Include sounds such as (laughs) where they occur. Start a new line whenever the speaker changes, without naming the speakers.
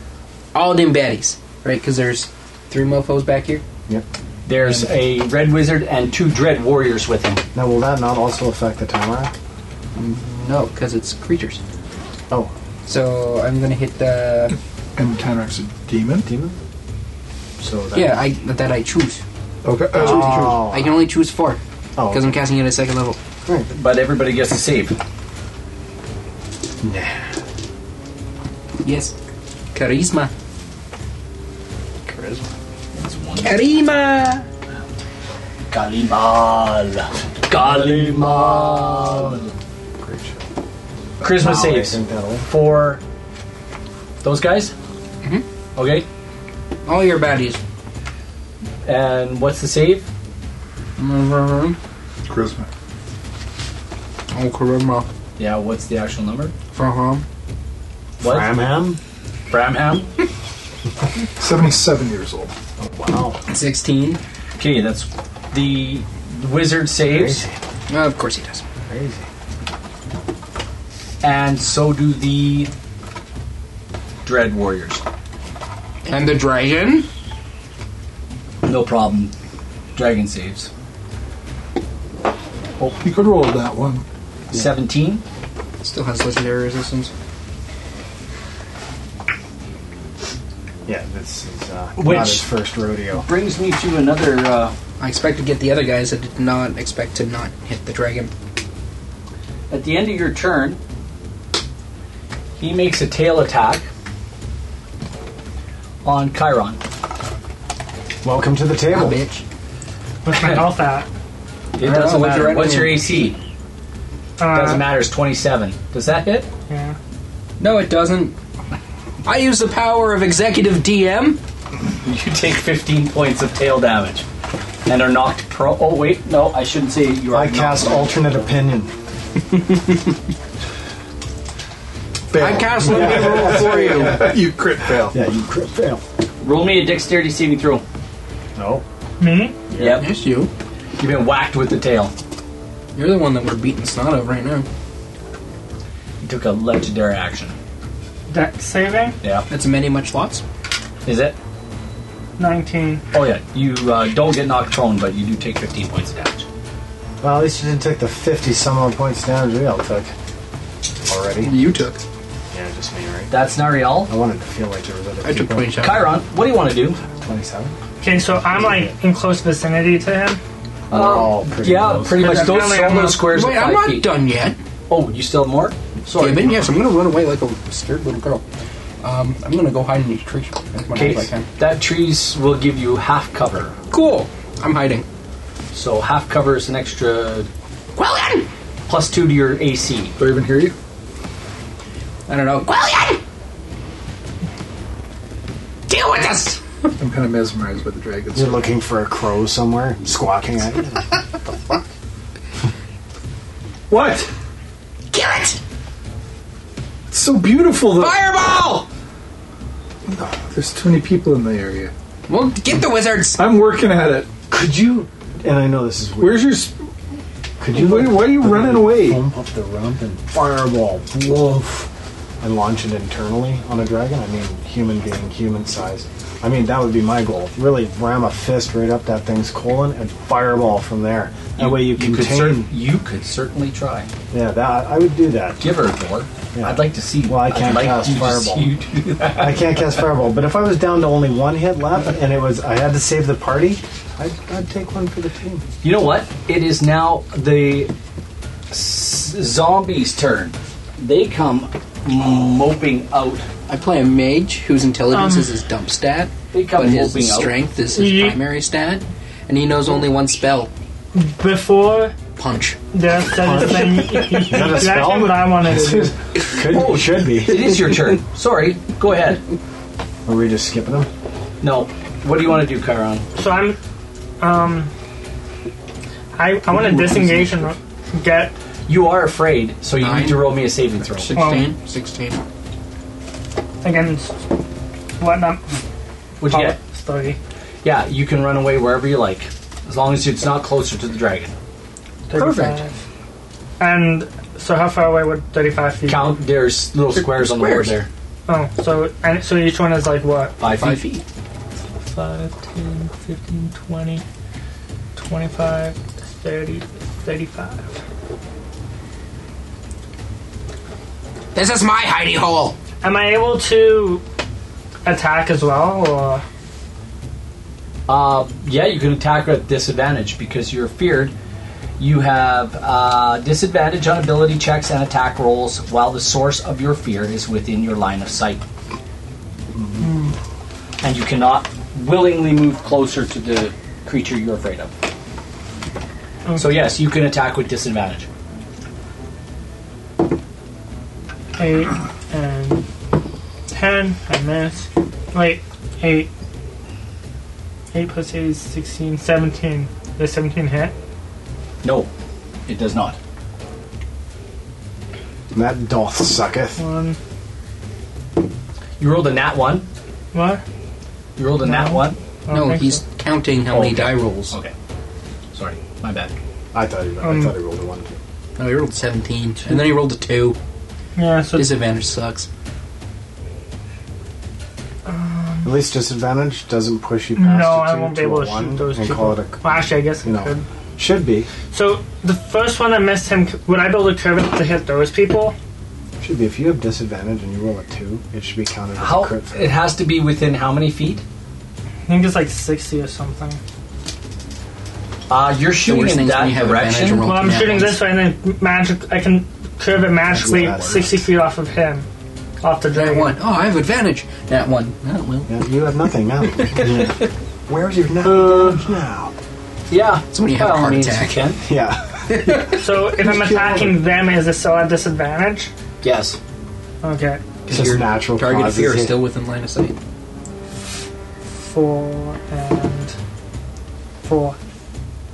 all them baddies, right? Because there's three mofo's back here.
There's a red wizard and two dread warriors with him.
Now, will that not also affect the Tamara?
No, because it's creatures.
Oh,
So I'm gonna hit the
And Tanrak's a demon.
demon? So that.
yeah I, that I choose.
Okay. uh,
Oh,
I can only choose four
oh,
because I'm casting it at a second level.
But everybody gets a save.
Yes, charisma.
Charisma.
Karima!
Kalimal. Kalimal.
great show.
Charisma
Wow, I
saves
think that'll-
for those guys.
Mm-hmm.
Okay.
All your baddies.
And what's the save?
Oh,
Charisma.
charisma.
Yeah. What's the actual number?
For him.
What?
Framham?
Bramham.
77 years old.
Wow.
16.
Okay, that's the wizard saves,
Crazy.
Uh, of course he does.
Crazy.
and so do the dread warriors.
And the dragon?
No problem. Dragon saves.
You Oh, could roll that one.
Seventeen.
Still has legendary resistance.
Yeah, this is uh,
Which-
not his first rodeo.
Brings me to another. Uh,
I expect to get the other guys. I did not expect to not hit the dragon.
at the end of your turn, he makes a tail attack on Chiron.
Welcome to the table.
Oh,
bitch.
What's my health at?
It
I don't know
doesn't
what
matter.
your enemy-
What's your AC?
Uh,
Doesn't matter. It's twenty-seven. Does that hit?
Yeah.
No, it doesn't. I use the power of executive DM.
(laughs) You take fifteen points of tail damage, and are knocked pro. Oh wait, no, I shouldn't say you are.
I
knocked
cast alternate opinion.
Fail.
I cast let me roll for you.
you crit fail.
Yeah, you crit fail.
Roll me a dexterity saving throw.
No.
Me?
Yep.
Yes, you.
You've been whacked with the tail.
You're the one that we're beating snot of right now.
You took a legendary action.
Deck saving?
Yeah.
That's many much lots.
Is it?
19.
Oh, yeah. You uh, don't get knocked prone, but you do take 15 points of damage.
Well, at least you didn't take the 50 some odd points damage we all took. Already?
You took.
Yeah, just me, right?
That's Nariel.
I wanted to feel like there was other
I took
people.
twenty shots.
Chiron, what do you want to do?
27?
Okay, so I'm like in close vicinity to him.
We're all pretty
yeah,
close.
pretty much. Those,
Definitely,
all
I'm
those
not-
squares
Wait,
are 5
I'm not
feet.
done yet.
Oh, you still have more? Sorry.
Gibbon, yes, I'm gonna run away like a scared little girl. Um, I'm gonna go hide in these trees as much as I
Okay,
can.
that trees will give you half cover.
Cool. I'm hiding.
So half cover is an extra
Quillian!
plus two to your AC.
Do I even hear you?
I don't know. Quillian! Deal with this!
I'm kind of mesmerized by the dragons.
You're looking for a crow somewhere, squawking at you.
What?
Kill it!
It's so beautiful though.
Fireball!
There's too many people in the area.
Well, get the wizards!
I'm working at it.
Could you? And I know this is weird.
Where's your? s-
Could you?
why-
like,
why are you
put
running
the
away?
Foam up the rump and fireball, woof, and launch it internally on a dragon. I mean, human being, human size. I mean, that would be my goal. Really ram a fist right up that thing's colon and fireball from there. That way you
could
contain.
cer- you could certainly try.
yeah, that I would do that.
Give her a door.
Yeah.
I'd like to see.
Well, I
I'd
can't
like
cast
you to
fireball.
see you do that.
I can't cast fireball, but if I was down to only one hit left and it was I had to save the party, I'd, I'd take one for the team.
You know what? It is now the s- zombies' turn. They come moping out.
I play a mage whose intelligence
Um,
is his dump stat,
They come
but his
moping out.
strength is his
Ye-
primary stat, and he knows only one spell
Before
punch.
Death said his thing, he, he, he
that a
that's
spell?
what I wanted to
(laughs)
do.
Could oh, should be.
It is your turn. (laughs) Sorry. Go ahead.
Are we just skipping them?
No. What do you want to do, Chiron?
So I'm, um, I I want to disengage and get.
You are afraid, so you
Nine.
need to roll me a saving throw.
16? 16.
against what num-
What'd
oh,
you get?
Sorry.
Yeah, you can run away wherever you like, as long as it's not closer to the dragon.
Perfect.
35. And so, how far away would thirty-five feet?
Count. There's little squares on the board
Squares.
there.
Oh, so and so each one is like what?
Five,
Five
feet.
feet.
5, 10, 15, 20, 25, 30, 35.
This is my hidey hole!
Am I able to attack as well? Or
Uh, yeah, you can attack at disadvantage because you're feared. You have uh, disadvantage on ability checks and attack rolls while the source of your fear is within your line of sight. And you cannot willingly move closer to the creature you're afraid of. So, yes, you can attack with disadvantage.
8 and 10. I miss. Wait, 8. 8 plus 8 is 16, 17. Does 17 hit?
No, it does not.
That doth sucketh.
1.
You rolled a nat one.
What?
You rolled a nat
No.
one.
I don't
No,
think
he's
so.
counting how
Oh,
many
okay.
die rolls.
Okay. Sorry, my bad.
I thought he,
Um,
I thought he rolled a one.
No, he rolled 17, and then he rolled a 2.
Yeah, so
Disadvantage sucks.
At least disadvantage doesn't push you past
no,
a two
I won't
to
be able
a
to
one
shoot those
and
people.
call it
well, actually, I guess
a
I
no.
could.
Should be
So the first one I missed him. Would I build a curve to hit those people?
should be if you have disadvantage and you roll a two, it should be counted as
How?
a crit. fail.
It has to be within how many feet?
I think it's like sixty or something.
Uh, you're
The
shooting
worst
in
thing is when
that
you have advantage
direction.
and roll
Well, I'm
nat
shooting
ones.
this way, and then magic. I can curve it magically
That's what that
sixty feet off of him, off the
Nat
dragon.
1. Oh, I have advantage. Oh, Nat 1. Nat 1.
Yeah, you have nothing now. Yeah. Where's your advantage now?
Yeah.
It's when you have a
By all
heart
means, you
attack.
can.
Yeah,
So if I'm attacking them, is it still at disadvantage?
Yes.
Okay,
it's just natural
Target of
causes
fear is
here.
still within line of sight.
four and four.